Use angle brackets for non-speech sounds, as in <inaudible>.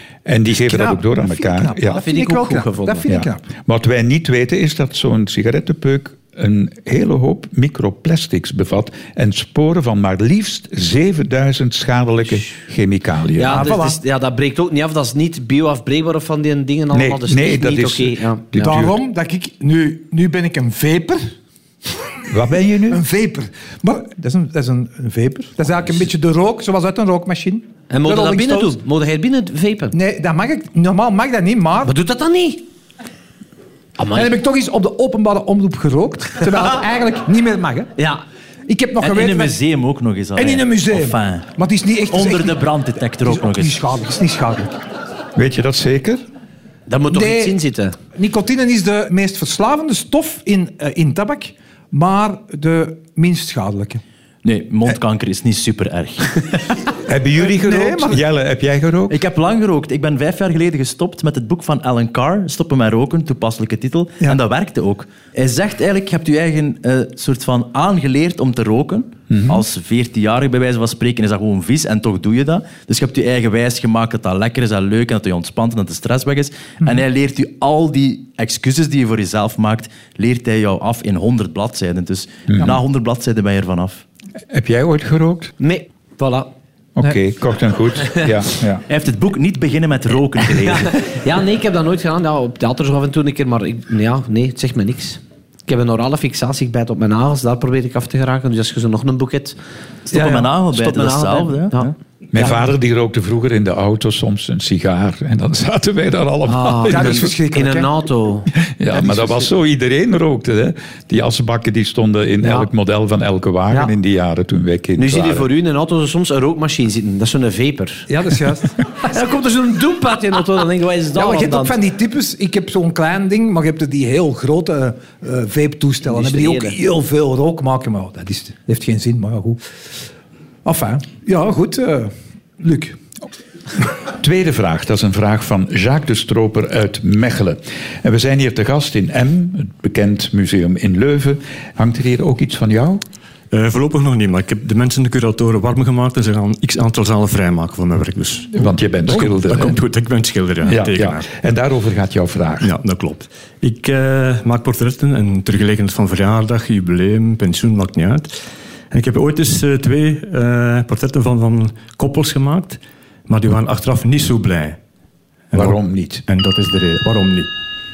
En die geven dat ook door aan Dat vind ik elkaar. knap. Ja. Dat vind ik ook wel goed knap. gevonden. Dat vind ik Ja. knap. Wat wij niet weten is dat zo'n sigarettenpeuk een hele hoop microplastics bevat en sporen van maar liefst 7000 schadelijke chemicaliën. Ja, dus Ah, voilà. het is- ja, dat breekt ook niet af. Dat is niet bioafbreekbaar of van die dingen allemaal. Nee, dus het nee, is dat niet is- oké. Ja. die- Ja. Daarom dat ik nu, nu ben ik een veper. Wat ben je nu? Een veper. Maar dat is een, dat is een, een veper. Dat is eigenlijk een beetje de rook, zoals uit een rookmachine. En moet De je dat Rolling binnen Stones. doen? Moet hij het binnen vapen? Nee, dat mag ik, normaal mag dat niet, maar... Maar doet dat dan niet? En Amai. heb ik toch eens op de openbare omroep gerookt, terwijl <laughs> het eigenlijk niet meer mag. Hè. Ja. Ik heb nog En in geweten... een dat- museum ook nog eens. en in een museum. Enfin, Maar het is niet echt... het is onder echt de branddetector ook niet- nog Het is niet eens. schadelijk, het is niet schadelijk. Weet je dat zeker? Daar moet toch Nee. iets in zitten? Nicotine is de meest verslavende stof in, eh, in tabak, maar de minst schadelijke. Nee, mondkanker is niet super erg. Hebben jullie gerookt? maar- Jelle, heb jij gerookt? Ik heb lang gerookt. Ik ben vijf jaar geleden gestopt met het boek van Alan Carr, Stoppen met roken, toepasselijke titel. Ja. En dat werkte ook. Hij zegt eigenlijk, je hebt je eigen eh, soort van aangeleerd om te roken. Als veertienjarige bij wijze van spreken is dat gewoon vies en toch doe je dat. Dus je hebt je eigen wijs gemaakt dat dat lekker is, dat leuk en dat je ontspant en dat de stress weg is. En hij leert je al die excuses die je voor jezelf maakt, leert hij jou af in honderd bladzijden. Dus na honderd bladzijden ben je er vanaf. Heb jij ooit gerookt? Nee. Voilà. Oké, kort en <laughs> goed. Ja, ja. Hij heeft het boek Niet beginnen met roken gelezen. Ja, nee, ik heb dat nooit gedaan. Ja, op theater zo af en toe een keer, maar ik, ja, nee, het zegt me niks. Ik heb een orale fixatie, ik bijt op mijn nagels, daar probeer ik af te geraken. Dus als je zo nog een boeket... Stoppen met nagel bij, Stop Oh, dat mijn is nagel bij. hetzelfde. hè? Ja. Mijn vader die rookte vroeger in de auto soms een sigaar. En dan <laughs> zaten wij daar allemaal. Ah, in. Ja, dat in is een- verschrikkelijk, In een hè? auto. Ja, maar dat was zo. Iedereen rookte. Hè? Die asbakken die stonden in Ja. elk model van elke wagen Ja. in die jaren toen wij kinderen Nu zie je waren. voor u in een auto zo soms een rookmachine zitten. Dat is zo'n vaper. Ja, dat is <laughs> juist. En dan komt er zo'n doempad in de auto. Dan denk je, wat is dat Ja, maar je hebt dan? ook van die types. Ik heb zo'n klein ding, maar je hebt er die heel grote eh vape-toestellen. Die Die, die ook stelen. heel veel rook maken. Maar dat, is, dat heeft geen zin, maar ja, goed. Enfin, ja, goed. eh, Luc. Tweede vraag, dat is een vraag van Jacques de Stroper uit Mechelen. En we zijn hier te gast in M, het bekend museum in Leuven. Hangt er hier ook iets van jou? Eh, voorlopig nog niet, maar ik heb de mensen, de curatoren, warm gemaakt en ze gaan x aantal zalen vrijmaken voor mijn werk. Dus Want je bent dat, komt, schilder. dat hè? komt goed, ik ben schilder, ja, Ja, ja. tekenaar. En daarover gaat jouw vraag. Ja. dat klopt. Ik eh, maak portretten en ter gelegenheid van verjaardag, jubileum, pensioen, maakt niet uit. En ik heb ooit eens eh, twee eh, portretten van, van koppels gemaakt, maar die waren achteraf niet zo blij. En Waarom dat- niet? En dat is de reden. Waarom niet?